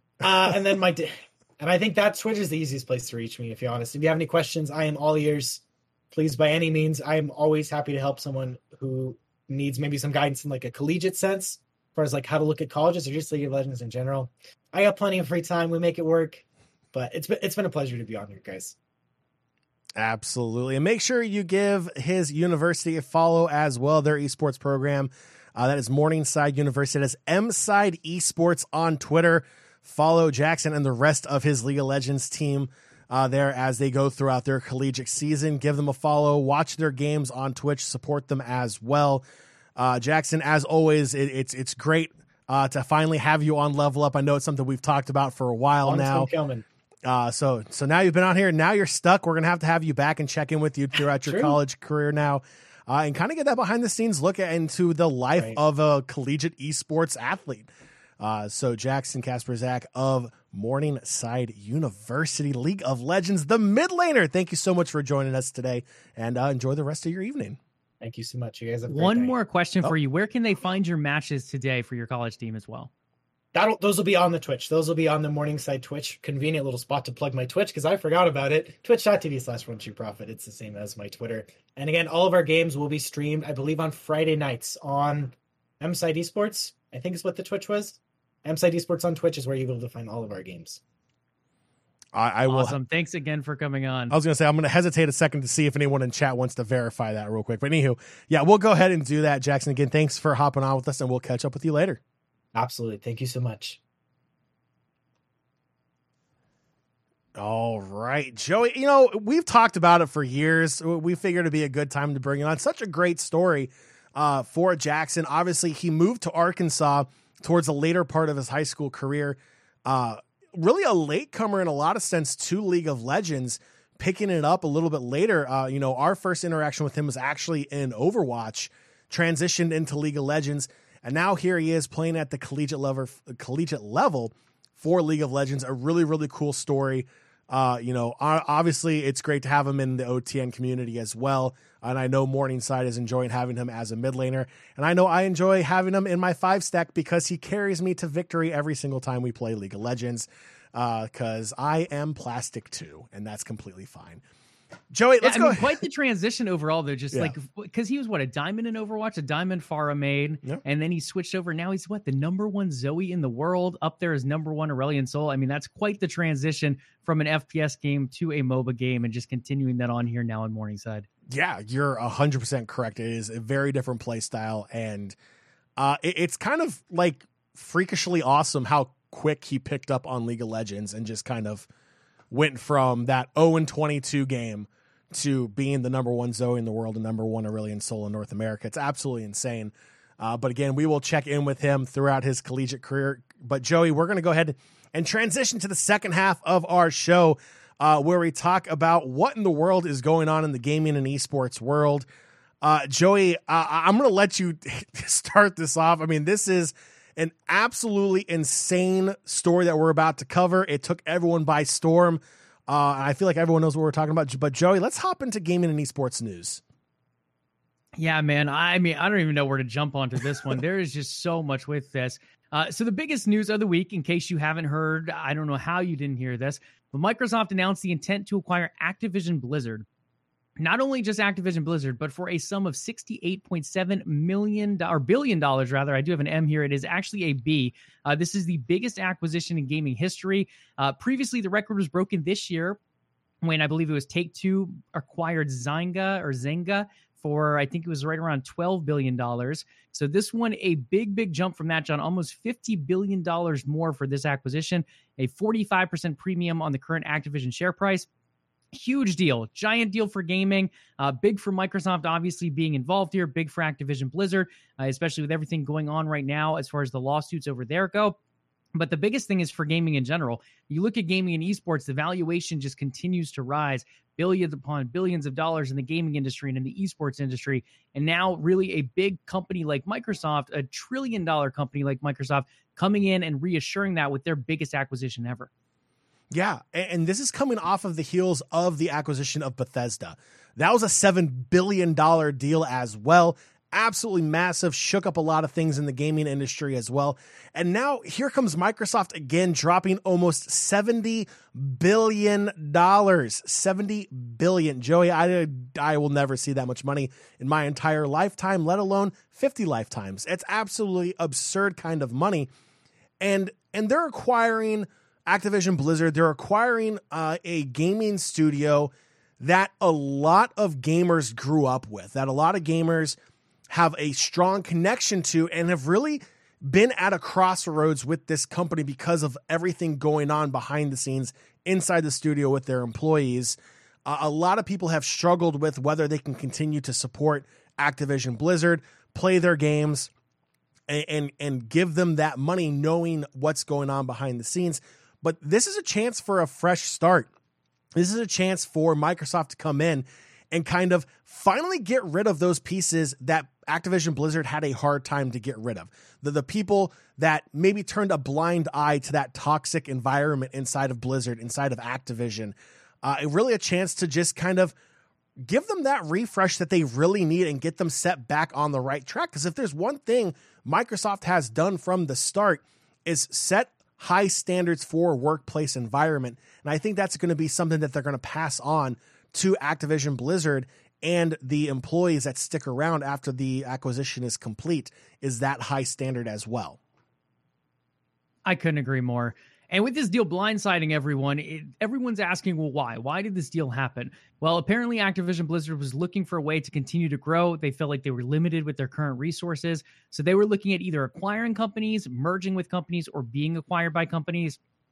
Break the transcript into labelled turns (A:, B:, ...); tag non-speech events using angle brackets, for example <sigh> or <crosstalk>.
A: Uh, and then my, and I think that Twitch is the easiest place to reach me, if you're honest. If you have any questions, I am all ears. Please, by any means, I am always happy to help someone who needs maybe some guidance in like a collegiate sense, as far as like how to look at colleges or just League of Legends in general. I got plenty of free time. We make it work, but it's been it's been a pleasure to be on here, guys.
B: Absolutely. And make sure you give his university a follow as well, their esports program. Uh, that is Morningside University. That is M Side Esports on Twitter. Follow Jackson and the rest of his League of Legends team uh, there as they go throughout their collegiate season. Give them a follow. Watch their games on Twitch. Support them as well. Uh, Jackson, as always, it, it's it's great uh, to finally have you on Level Up. I know it's something we've talked about for a while
A: Long
B: now. Uh, so so now you've been on here. And now you're stuck. We're gonna have to have you back and check in with you throughout your college career now, uh, and kind of get that behind the scenes look at, into the life right. of a collegiate esports athlete. Uh, so Jackson Kasperzak of Morningside University League of Legends, the mid laner. Thank you so much for joining us today, and uh, enjoy the rest of your evening.
A: Thank you so much. You guys have
C: one
A: day.
C: more question oh. for you. Where can they find your matches today for your college team as well?
A: That'll those will be on the Twitch. Those will be on the Morningside Twitch. Convenient little spot to plug my Twitch because I forgot about it. Twitch.tv slash one true profit. It's the same as my Twitter. And again, all of our games will be streamed, I believe, on Friday nights on MSide Esports. I think is what the Twitch was. MSide Esports on Twitch is where you'll be able to find all of our games.
B: I, I will.
C: Awesome. Thanks again for coming on.
B: I was going to say, I'm going to hesitate a second to see if anyone in chat wants to verify that real quick. But anywho, yeah, we'll go ahead and do that. Jackson, again, thanks for hopping on with us, and we'll catch up with you later.
A: Absolutely. Thank you so much.
B: All right, Joey. You know, we've talked about it for years. We figured it'd be a good time to bring it on. Such a great story uh, for Jackson. Obviously, he moved to Arkansas towards the later part of his high school career. Uh, really a latecomer in a lot of sense to League of Legends, picking it up a little bit later. Uh, you know, our first interaction with him was actually in Overwatch, transitioned into League of Legends and now here he is playing at the collegiate level, collegiate level for League of Legends. A really, really cool story. Uh, you know, obviously it's great to have him in the OTN community as well. And I know Morningside is enjoying having him as a mid laner. And I know I enjoy having him in my five stack because he carries me to victory every single time we play League of Legends. Because uh, I am plastic too, and that's completely fine. Joey, let's
C: yeah,
B: go.
C: I mean, quite the transition overall, though. Just yeah. like because he was what a diamond in Overwatch, a diamond Pharah made, yep. and then he switched over. Now he's what the number one Zoe in the world, up there as number one Aurelion Sol. I mean, that's quite the transition from an FPS game to a MOBA game, and just continuing that on here now in Morningside.
B: Yeah, you're hundred percent correct. It is a very different play style, and uh, it, it's kind of like freakishly awesome how quick he picked up on League of Legends and just kind of went from that 0 and 22 game to being the number one Zoe in the world and number one Aurelion Sol in North America. It's absolutely insane. Uh, but again, we will check in with him throughout his collegiate career. But Joey, we're going to go ahead and transition to the second half of our show, uh, where we talk about what in the world is going on in the gaming and esports world. Uh, Joey, I'm going to let you <laughs> start this off. I mean, this is an absolutely insane story that we're about to cover. It took everyone by storm. Uh, I feel like everyone knows what we're talking about. But Joey, let's hop into gaming and esports news.
C: Yeah, man. I mean, I don't even know where to jump onto this one. there is just so much with this. Uh, so the biggest news of the week, in case you haven't heard, I don't know how you didn't hear this, but Microsoft announced the intent to acquire Activision Blizzard. Not only just Activision Blizzard, but for a sum of $68.7 million or billion dollars, rather. I do have an M here. It is actually a B. Uh, this is the biggest acquisition in gaming history. Uh, previously, the record was broken this year when I believe it was Take Two acquired Zynga or Zynga for I think it was right around $12 billion. So this one, a big, big jump from that, John, almost $50 billion more for this acquisition, a 45% premium on the current Activision share price. Huge deal, giant deal for gaming, uh, big for Microsoft, obviously being involved here, big for Activision Blizzard, uh, especially with everything going on right now as far as the lawsuits over there go. But the biggest thing is for gaming in general. You look at gaming and esports, the valuation just continues to rise billions upon billions of dollars in the gaming industry and in the esports industry. And now, really, a big company like Microsoft, a trillion dollar company like Microsoft, coming in and reassuring that with their biggest acquisition ever.
B: Yeah. And this is coming off of the heels of the acquisition of Bethesda. That was a $7 billion deal as well absolutely massive, shook up a lot of things in the gaming industry as well. And now here comes Microsoft again, dropping almost $70 billion. 70 billion. Joey, I, I will never see that much money in my entire lifetime, let alone 50 lifetimes. It's absolutely absurd kind of money. And and they're acquiring Activision Blizzard, they're acquiring uh, a gaming studio that a lot of gamers grew up with, that a lot of gamers – have a strong connection to and have really been at a crossroads with this company because of everything going on behind the scenes inside the studio with their employees. Uh, a lot of people have struggled with whether they can continue to support Activision Blizzard, play their games, and, and, and give them that money, knowing what's going on behind the scenes. But this is a chance for a fresh start. This is a chance for Microsoft to come in and kind of finally get rid of those pieces that Activision Blizzard had a hard time to get rid of. The, the people that maybe turned a blind eye to that toxic environment inside of Blizzard, inside of Activision. Uh, really a chance to just kind of give them that refresh that they really need and get them set back on the right track. Because if there's one thing Microsoft has done from the start is set high standards for workplace environment. And I think that's going to be something that they're going to pass on to Activision Blizzard and the employees that stick around after the acquisition is complete is that high standard as well.
C: I couldn't agree more. And with this deal blindsiding everyone, it, everyone's asking, well, why? Why did this deal happen? Well, apparently Activision Blizzard was looking for a way to continue to grow. They felt like they were limited with their current resources. So they were looking at either acquiring companies, merging with companies, or being acquired by companies.